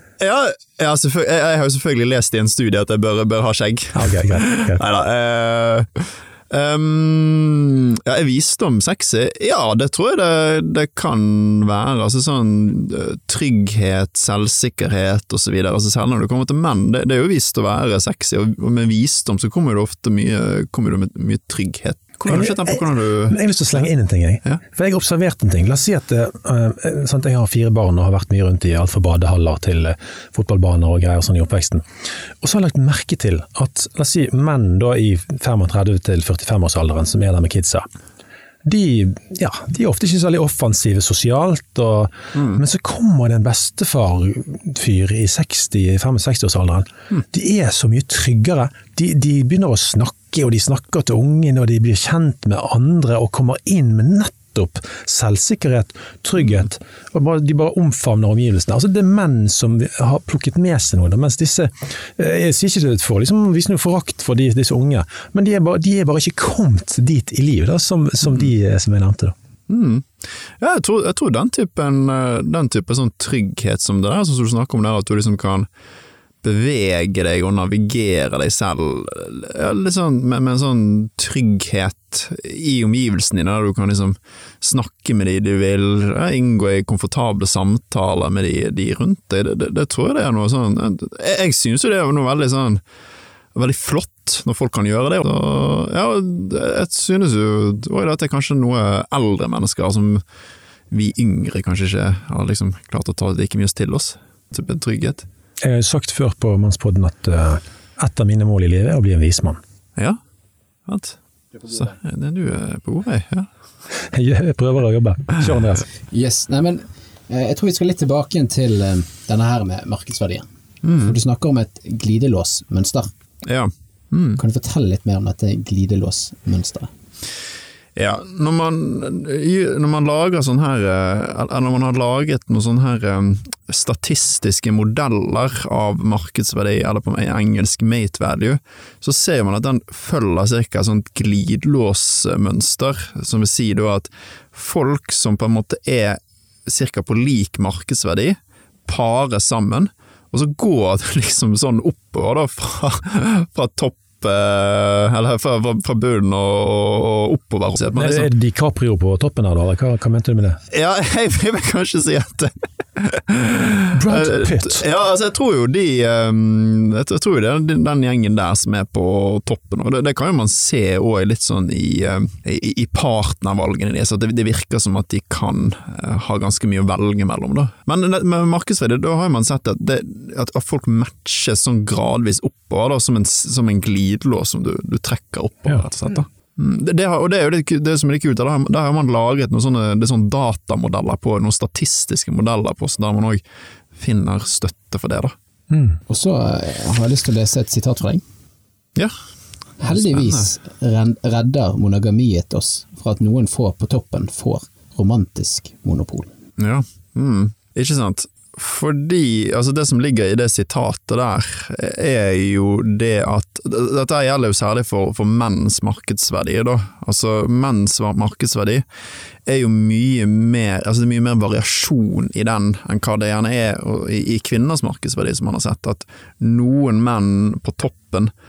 Ja, jeg, jeg har jo selvfølgelig lest i en studie at jeg bør, bør ha skjegg. Ja, ok, greit. greit. Neida. Eh, um, ja, er visdom sexy? Ja, det tror jeg det, det kan være. Altså sånn eh, trygghet, selvsikkerhet og så videre. Altså selv når det kommer til menn, det, det er jo visst å være sexy, og med visdom så kommer det ofte mye, kommer det mye trygghet. Hvordan har du sett den på hvordan du Jeg, Jeg har lyst til å slenge inn en ting. Jeg. Ja. For jeg har observert en ting. La oss si at uh, sant, jeg har fire barn og har vært mye rundt i alt fra badehaller til uh, fotballbaner og greier sånn i oppveksten. Og så har jeg lagt merke til at la oss si menn da i 35 til 45-årsalderen som er der med kidsa, de, ja, de er ofte ikke så veldig offensive sosialt, og, Mm. men så kommer det en bestefar-fyr i 60-65-årsalderen. Mm. De er så mye tryggere. De, de begynner å snakke, og de snakker til ungen, og de blir kjent med andre, og kommer inn med nettopp selvsikkerhet, trygghet. og De bare omfavner omgivelsene. Altså Det er menn som har plukket med seg noe, mens disse eh, Jeg sier ikke det for liksom, vise noe forakt for de, disse unge, men de er, bare, de er bare ikke kommet dit i livet da, som, som de eh, som jeg nevnte. da. Mm. Ja, jeg tror, jeg tror den typen eh, den type sånn trygghet som det der, sånn som du snakker om der, at du liksom kan bevege deg og navigere deg selv sånn, med, med en sånn trygghet i omgivelsene dine, der du kan liksom snakke med de du vil, inngå i komfortable samtaler med de, de rundt deg. Det, det, det tror jeg det er noe sånn Jeg, jeg synes jo det er noe veldig sånn veldig flott når folk kan gjøre det. Så, ja, jeg synes jo at det er kanskje noe eldre mennesker som vi yngre kanskje ikke har liksom klart å ta like mye til oss. Type trygghet. Jeg har sagt før på Mannspodden at uh, et av mine mål i livet er å bli en vismann. Ja, sant. Så, det er du er på god vei, ja. Jeg prøver å jobbe. Kjør, Andreas. Yes, nei, men eh, jeg tror vi skal litt tilbake igjen til eh, denne her med markedsverdien. For du snakker om et glidelåsmønster. Ja. Mm. Kan du fortelle litt mer om dette glidelåsmønsteret? Ja, når man, når man lager sånn her eh, Eller når man har laget noen sånne her eh, statistiske modeller av markedsverdi, eller på engelsk mate value, så ser man at den følger ca. et sånt glidelåsmønster, som vil si da at folk som på en måte er ca. på lik markedsverdi, parer sammen, og så går det liksom sånn oppover da, fra, fra topp eh, eller fra, fra, fra bunnen og, og oppover. Så liksom. Er det DiCaprio på toppen her, da? Hva, hva mente du med det? ja, jeg vil kanskje si at Brad Eh, Pitt. Ja, altså jeg tror jo de ehm, Jeg tror jo det er den, gjengen der som er på toppen, og det, det kan jo man se òg litt sånn i, ehm, i, i partnervalgene deres, at det, det virker som at de kan eh, ha ganske mye å velge mellom, da. Men med markedsverdi, da har man sett at, det, at, folk matches sånn gradvis oppover, da, som en, som en glidelås som du, du trekker oppover, rett og slett. da. Mm, Det, har, og det er jo det, det som er litt kult, der har, der har man laget noen sånne, det er sånne datamodeller på, noen statistiske modeller på, så der man òg finner støtte for det. da. Mm. Og så eh, har jeg lyst til å lese et sitat fra deg. Ja, Heldigvis redder monogamiet oss fra at noen få på toppen får romantisk monopol. ja. Mm. Ikke sant. Fordi, altså det som ligger i det sitatet der, er jo det at Dette gjelder jo særlig for, for menns markedsverdi, da. Altså menns markedsverdi er jo mye mer Altså det er mye mer variasjon i den enn hva det gjerne er i, i kvinners markedsverdi, som man har sett. At noen menn på toppen